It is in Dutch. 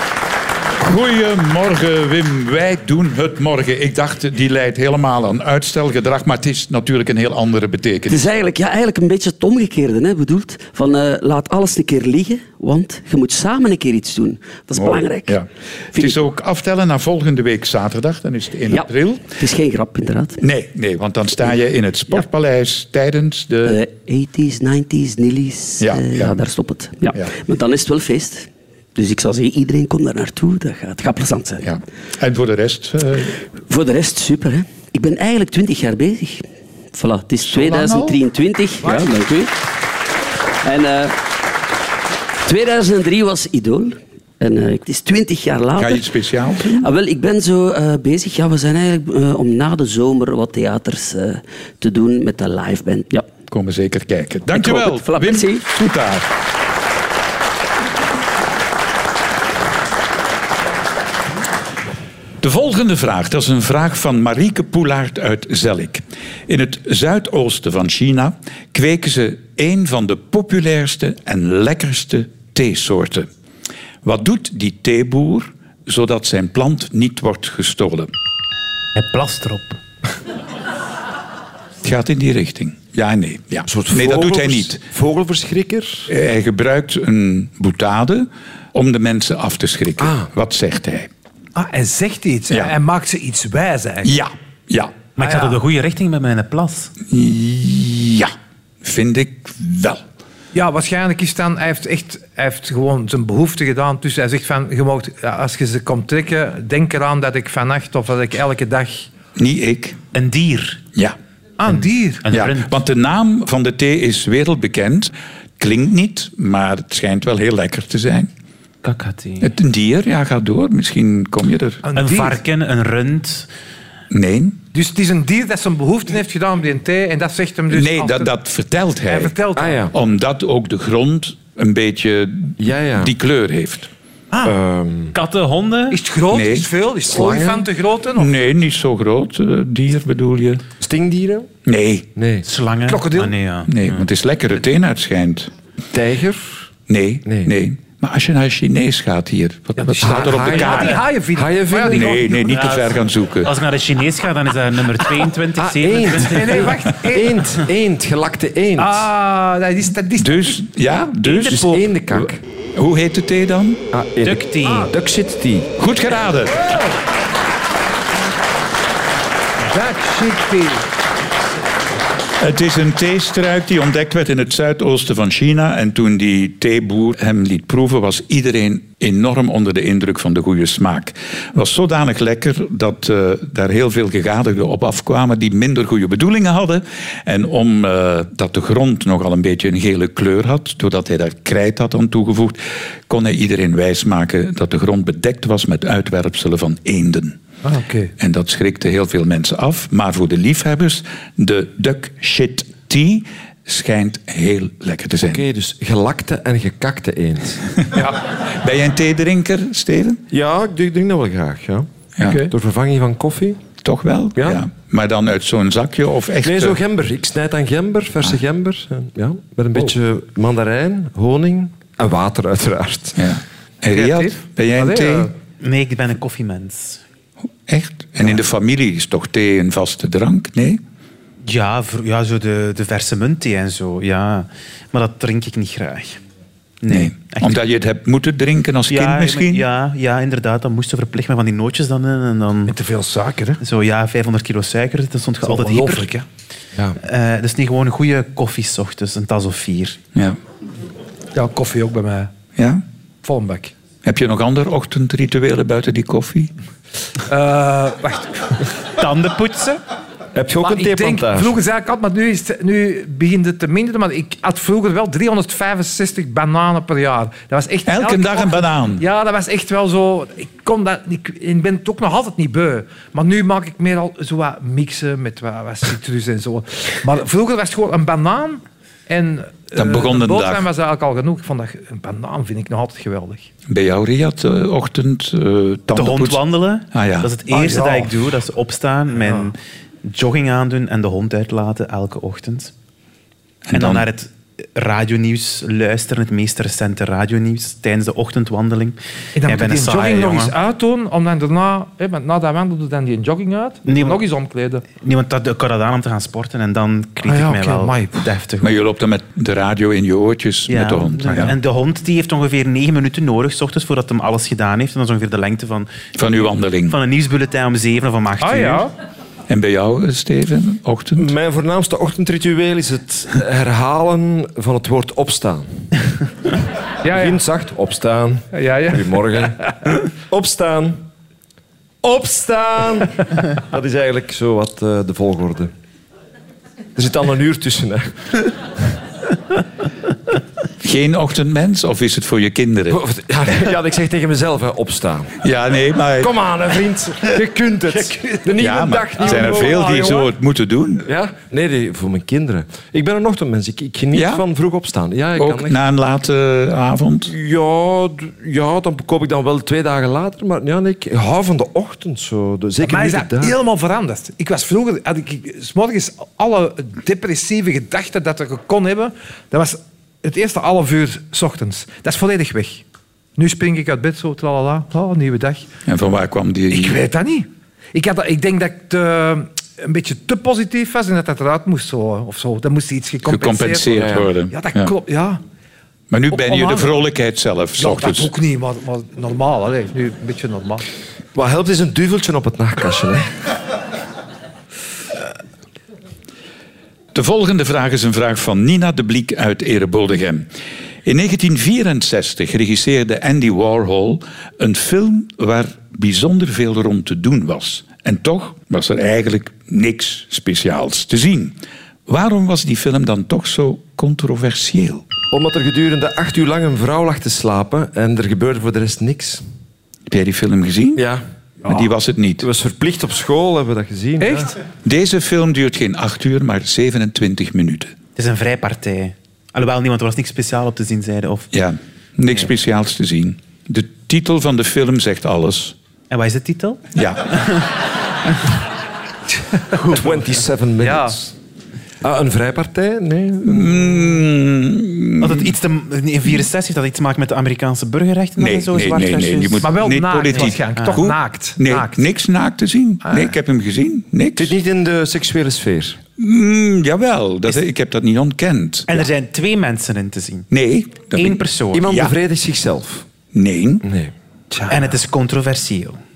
Goedemorgen Wim, wij doen het morgen. Ik dacht, die leidt helemaal aan uitstelgedrag, maar het is natuurlijk een heel andere Het betekenis. is eigenlijk, ja, eigenlijk een beetje het omgekeerde. Hè, bedoeld van eh, laat alles een keer liggen, want je moet samen een keer iets doen. Dat is belangrijk. Oh, Ja. Het Vind is ik. ook aftellen naar volgende week zaterdag, dan is het 1 Ja, april. Het is geen grap, inderdaad. Nee, nee, want dan sta je in het Sportpaleis tijdens de... Eh 80s, 90s, Nillies. Ja, Ja, ja. ja. eh, daar stopt het. Ja. Ja. Maar dan is het wel feest. Dus ik zou zeggen, iedereen komt daar naartoe. Dat gaat, het gaat plezant zijn. Ja. En voor de rest, eh, Voor de rest, super. Hè? Ik ben eigenlijk 20 jaar bezig. Voilà, het is 2023. Ja, dank u. En eh, 2003 was Idool. En eh, het is 20 jaar later. ga je iets speciaals doen? Ah, wel, ik ben zo eh, bezig. Ja, we zijn eigenlijk eh, om na de zomer wat theaters eh, te doen met de live band. Ja. Komen zeker kijken. Dankjewel, het. Voilà, merci. Wim Soetaar. De volgende vraag, dat is een vraag van Marieke Poelaert uit Zellik. In het zuidoosten van China kweken ze een van de populairste en lekkerste theesoorten. Wat doet die theeboer zodat zijn plant niet wordt gestolen? Hij plast erop. Het gaat in die richting. Ja, nee. Ja. Een soort nee, dat doet hij vogelvers- niet. Vogelverschrikker. Hij gebruikt een boetade om de mensen af te schrikken. Wat zegt hij? Ah, hij zegt iets. Ja. Hij maakt ze iets wijs eigenlijk. Ja, ja, Maar ik Ah, ga ja. op de goede richting met mijn plas. ja. Vind ik wel. Ja, waarschijnlijk is dan... Hij heeft, echt, hij heeft gewoon zijn behoefte gedaan. Dus hij zegt van, je mag, ja, als je ze komt trekken, denk eraan dat ik vannacht of dat ik elke dag... Niet ik. Een dier. Ja. Ah, een dier. Een ja. rund. Want de naam van de thee is wereldbekend. Klinkt niet, maar het schijnt wel heel lekker te zijn. Kakati. Het een dier, ja, ga door. Misschien kom je er. Een dier. varken, een rund. Nee. Dus het is een dier dat zijn behoefte heeft gedaan op die thee. En dat zegt hem dus... Nee, als dat, het- dat vertelt hij. Hij vertelt Ah dat. ja. Omdat ook de grond een beetje Ja, ja. die kleur heeft. Katten, honden. Is het groot? Nee. Is het veel? Is het Slangen? olifanten groot? Of Nee, niet zo groot. eh, dier bedoel je? Stingdieren? Nee, Nee. Slangen. Krokodil. Ah, nee, ja. nee want het is lekkere teen uit schijnt. Tijger? Nee, nee, Nee. Maar als je naar Chinees gaat hier, wat, wat staat er op de haaien. Ja, kaart? die haaien vinden. Haaien vinden? Oh Maar ja, Nee, die nee, niet te ver gaan zoeken. Als ik naar de Chinees ga, dan is dat nummer 22, Ah, 27. eend. Nee, nee, wacht. Eén. Eend, eend, gelakte eend. Ah, dat is... Dat is Dus, ja, dus. Dus eendenkak. Hoe heet de thee dan? Ah, Duck tea. Duckshit tea. Goed geraden. dat shit, die. Het is een theestruik die ontdekt werd in het zuidoosten van China. En toen die theeboer hem liet proeven, was iedereen enorm onder de indruk van de goede smaak. Het was zodanig lekker dat eh, daar heel veel gegadigden op afkwamen die minder goede bedoelingen hadden. En omdat dat de grond nogal een beetje een gele kleur had, doordat hij daar krijt had aan toegevoegd, kon hij iedereen wijsmaken dat de grond bedekt was met uitwerpselen van eenden. Ah, oké. En dat schrikte heel veel mensen af. Maar voor de liefhebbers, de duck shit tea schijnt heel lekker te zijn. Oké, dus gelakte en gekakte eend. Ben jij een theedrinker, Steven? Ja, ik drink dat wel graag. Ja. Ja. Oké. Door vervanging van koffie? Toch wel? Ja. Maar dan uit zo'n zakje of echt... Nee, zo eh, gember. Ik snijd aan gember, verse Ah. gember. eh, Ja. Met Oh. een beetje mandarijn, honing en water uiteraard. ja. En Riyad, Creatief. ben jij een Allee, thee? eh, Nee, ik ben een koffiemens. Echt? En in de familie is toch thee een vaste drank? Nee? Ja, vro- ja zo de, de verse muntthee en zo, ja. Maar dat drink ik niet graag. Nee. echt Omdat je het hebt moeten drinken als ja, kind misschien? Ja, ja, inderdaad. Dan moesten verplicht met van die nootjes dan in. En dan Met te veel suiker, hè? zo, ja, 500 kilo suiker. Dan stond je altijd hyper. ongelooflijk, hè? Ja. Eh, dus niet gewoon een goede koffie 's ochtends, een tas of vier. ja. Ja, koffie ook bij mij. Ja? Vol een bak. Heb je nog andere ochtendrituelen buiten die koffie? Eh, wacht. Tanden poetsen. Heb je ook Maar een ik denk, theeplantage? vroeger zei ik altijd, maar nu, is het, nu begint het te minderen. Maar ik had vroeger wel 365 bananen per jaar. Dat was echt Elke dag een ochtend- banaan? Ja, dat was echt wel zo. Ik, kon dat, ik, ik ben het ook nog altijd niet beu. Maar nu maak ik meer al zo wat mixen met wat, wat citrus en zo. Maar vroeger was het gewoon een banaan. En Dan eh, begon de boterham dag. was eigenlijk al genoeg. Ik vond dat, een banaan vind ik nog altijd geweldig. Bij jou, Riyad, eh, ochtend, eh De hond tandenpoetsen? wandelen. Ah, ja. Dat is het Ah, eerste ja. dat ik doe. Dat is opstaan, mijn jogging aandoen en de hond uitlaten elke ochtend. En, dan, dan? naar het radionieuws luisteren, het meest recente radionieuws tijdens de ochtendwandeling. En dan moet Jij je bent die een jogging saaie nog jongen. eens uitdoen, om dan daarna, hè, want na dat wandel doe dan die jogging uit, Nee, maar- nog eens omkleden. Nee, want dat, ik had dat aan om te gaan sporten en dan kreeg Ah, ja, ik mij oké, wel amai. deftig. Maar je loopt dan met de radio in je oortjes Ja, met de hond. Ah, ja. En de hond die heeft ongeveer negen minuten nodig, 's ochtends, voordat hem alles gedaan heeft. En dat is ongeveer de lengte van, Van uw wandeling. van een nieuwsbulletin om zeven of om acht Ah uur. ja? En bij jou, eh, Steven, ochtend? Mijn voornaamste ochtendritueel is het herhalen van het woord opstaan. Ah, Ja, ja. Begin zacht, opstaan. ja, ja. Goedemorgen. Opstaan. Opstaan. Dat is eigenlijk zo wat eh, de volgorde. Er zit al een uur tussen. Hè. Geen ochtendmens? Of is het voor je Oh. kinderen? Oh, Ja, ja, ik zeg tegen mezelf, hè, opstaan. Ja, nee, maar... Kom aan, hè, vriend. Je kunt het. De nieuwe ja, dag, maar er nieuwe zijn er veel normaal, die jongen. zo het moeten doen. Ja? Nee, die- voor mijn kinderen. Ik ben een ochtendmens. Ik, ik geniet Ja? van vroeg opstaan. Ja, ik Ook kan echt... na een late avond. Ja, d- ja, dan koop ik dan wel twee dagen later. Maar ja, nee, ik hou van de ochtend zo. De- Zeker Maar is niet dat de dag. helemaal veranderd? Ik was vroeger, had ik s'morgens alle depressieve gedachten dat ik kon hebben, dat was het eerste half uur 's ochtends. Dat is volledig weg. Nu spring ik uit bed zo, tralala, oh, nieuwe dag. En van waar kwam die... Ik weet dat niet. Ik, had dat, ik denk dat ik te- een beetje te positief was en dat dat eruit moest zo, of zo. Dat moest iets gecompenseerd, Gecompenseerd worden, Ja, dat ja. klopt, ja. Maar nu Ook ben je de online. vrolijkheid zelf, s Ja, dat ochtends. ook niet, maar, maar normaal. Allee, nu een beetje normaal. Wat helpt is een duveltje op het nachtkastje. Hè. De volgende vraag is een vraag van Nina de Bliek uit Erebodegem. In 1964 regisseerde Andy Warhol een film waar bijzonder veel rond te doen was. En toch was er eigenlijk niks speciaals te zien. Waarom was die film dan toch zo controversieel? Omdat er gedurende acht uur lang een vrouw lag te slapen en er gebeurde voor de rest niks. Heb jij die film gezien? Ja. Maar die was het niet. Het was verplicht op school, hebben we dat gezien. Echt? Ja. Deze film duurt geen acht uur, maar 27 minuten. Het is een vrijpartij. Alhoewel, niemand, er was niks speciaal op te zien, zeiden. Of... Ja, niks speciaals te zien. De titel van de film zegt alles. En wat is de titel? Ja. 27 minutes. Ah, een vrijpartij? Nee. Mm. Dat het iets te, in 64 heeft dat iets te maken met de Amerikaanse burgerrechten? Nee, en zo, nee, zwart nee, nee, versus- je moet- Maar wel Niet naakt politiek. waarschijnlijk. Toch Hoe? naakt. Nee, naakt. Ah. niks naakt te zien. Nee, ik heb hem gezien. Zit Niks. niet in de seksuele sfeer. Mm, jawel, dat, ik heb dat niet ontkend. En er zijn twee mensen in te zien. Nee. dat Eén ben- persoon. Iemand Ja. bevredigt zichzelf. Nee, Nee. En het is controversieel.